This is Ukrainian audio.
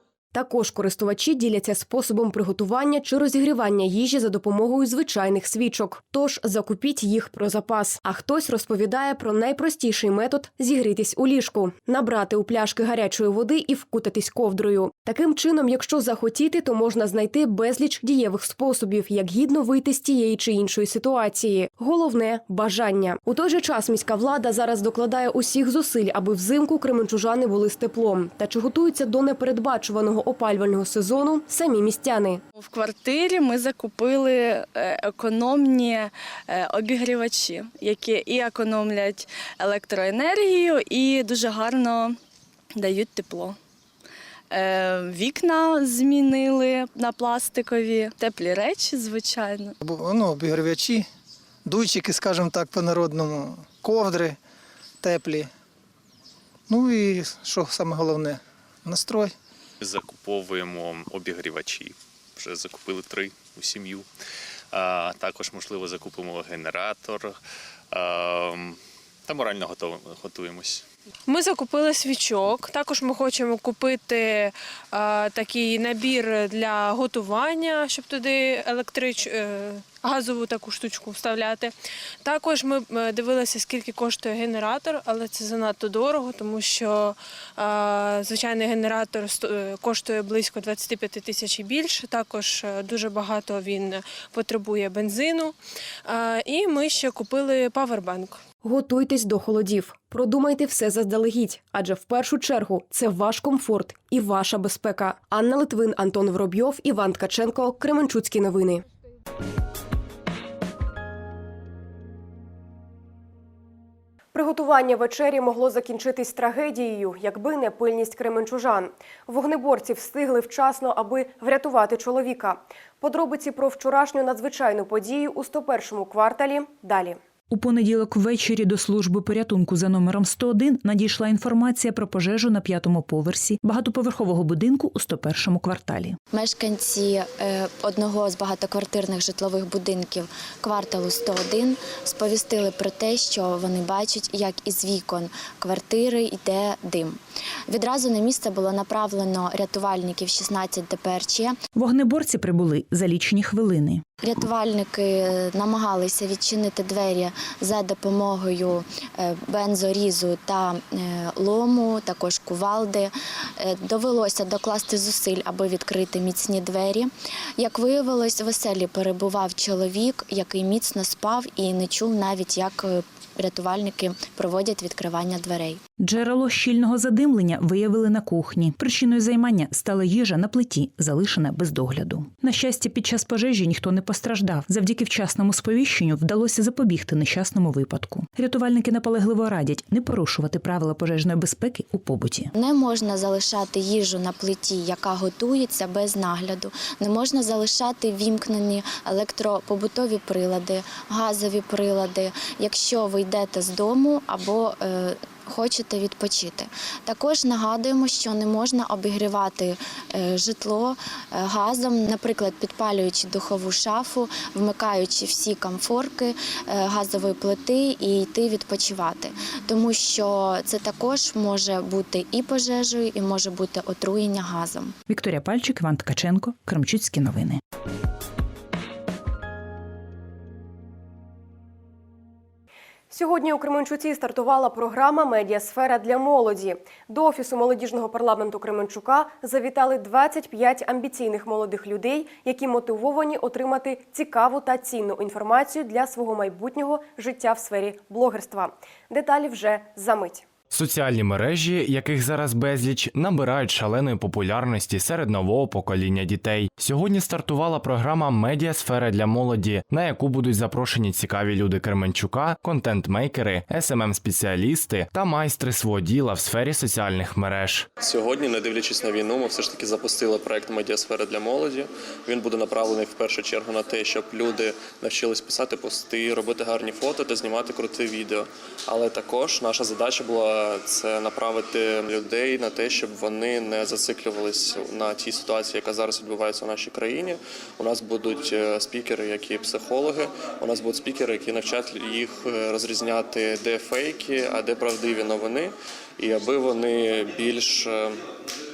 Також користувачі діляться способом приготування чи розігрівання їжі за допомогою звичайних свічок. Тож закупіть їх про запас. А хтось розповідає про найпростіший метод зігрітись у ліжку, набрати у пляшки гарячої води і вкутатись ковдрою. Таким чином, якщо захотіти, то можна знайти безліч дієвих способів, як гідно вийти з тієї чи іншої ситуації. Головне бажання. У той же час міська влада зараз докладає усіх зусиль, аби взимку кременчужани були з теплом. Та чи готуються до непередбачуваного опалювального сезону самі містяни? В квартирі ми закупили е, економні е, обігрівачі, які і економлять електроенергію, і дуже гарно дають тепло. Е, Вікна змінили на пластикові, теплі речі, звичайно. Ну, обігрівачі, дуйчики, скажімо так, по-народному, ковдри теплі. Ну і що саме головне настрой. Закуповуємо обігрівачі. Вже закупили три у сім'ю. А, також, можливо, закупимо генератор. Та морально готуємось. Ми закупили свічок. Також ми хочемо купити е, такий набір для готування, щоб туди електрич... газову таку штучку вставляти. Також ми е, дивилися, скільки коштує генератор, але це занадто дорого, тому що е, звичайний генератор е, коштує близько 25 тисяч і більше. Також дуже багато він потребує бензину. І ми ще купили павербанк. Готуйтесь до холодів. Продумайте все заздалегідь, адже в першу чергу це ваш комфорт і ваша безпека. Анна Литвин, Антон Воробйов, Іван Ткаченко, Кременчуцькі новини. Приготування вечері могло закінчитись трагедією, якби не пильність кременчужан. Вогнеборці встигли вчасно, аби врятувати чоловіка. Подробиці про вчорашню надзвичайну подію у 101-му кварталі далі. У понеділок ввечері до служби порятунку за номером 101 надійшла інформація про пожежу на п'ятому поверсі багатоповерхового будинку у 101-му кварталі. Мешканці е, одного з багатоквартирних житлових будинків кварталу 101 сповістили про те, що вони бачать, як із вікон квартири йде дим. Відразу на місце було направлено рятувальників 16 ДПРЧ. Вогнеборці прибули за лічені хвилини. Рятувальники е, намагалися відчинити двері за допомогою е, бензорізу та е, лому, також кувалди. Довелося докласти зусиль, аби відкрити міцні двері. Як виявилось, в оселі перебував чоловік, який міцно спав і не чув навіть, як рятувальники проводять відкривання дверей. Джерело щільного задимлення виявили на кухні. Причиною займання стала їжа на плиті, залишена без догляду. На щастя, під час пожежі ніхто не постраждав. Завдяки вчасному сповіщенню вдалося запобігти нещасному випадку. Рятувальники наполегливо радять не порушувати правила пожежної безпеки у побуті. Не можна залишати їжу на плиті, яка готується без нагляду. Не можна залишати вімкнені електропобутові прилади, газові прилади, якщо ви йдете з дому або е, Хочете відпочити. Також нагадуємо, що не можна обігрівати е, житло е, газом, наприклад, підпалюючи духову шафу, вмикаючи всі камфорки е, газової плити і йти відпочивати, тому що це також може бути і пожежею, і може бути отруєння газом. Вікторія Пальчик, Іван Ткаченко, Кремчуцькі новини. Сьогодні у Кременчуці стартувала програма Медіасфера для молоді. До офісу молодіжного парламенту Кременчука завітали 25 амбіційних молодих людей, які мотивовані отримати цікаву та цінну інформацію для свого майбутнього життя в сфері блогерства. Деталі вже за мить. Соціальні мережі, яких зараз безліч, набирають шаленої популярності серед нового покоління дітей. Сьогодні стартувала програма Медіасфера для молоді, на яку будуть запрошені цікаві люди Кременчука, контент-мейкери, smm спеціалісти та майстри свого діла в сфері соціальних мереж. Сьогодні, не дивлячись на війну, ми все ж таки запустили проект Медіасфера для молоді. Він буде направлений в першу чергу на те, щоб люди навчились писати пости, робити гарні фото та знімати круте відео. Але також наша задача була це направити людей на те, щоб вони не зациклювались на тій ситуації, яка зараз відбувається в нашій країні. У нас будуть е, спікери, які психологи. У нас будуть спікери, які навчать їх е, розрізняти, де фейки, а де правдиві новини, і аби вони більш е,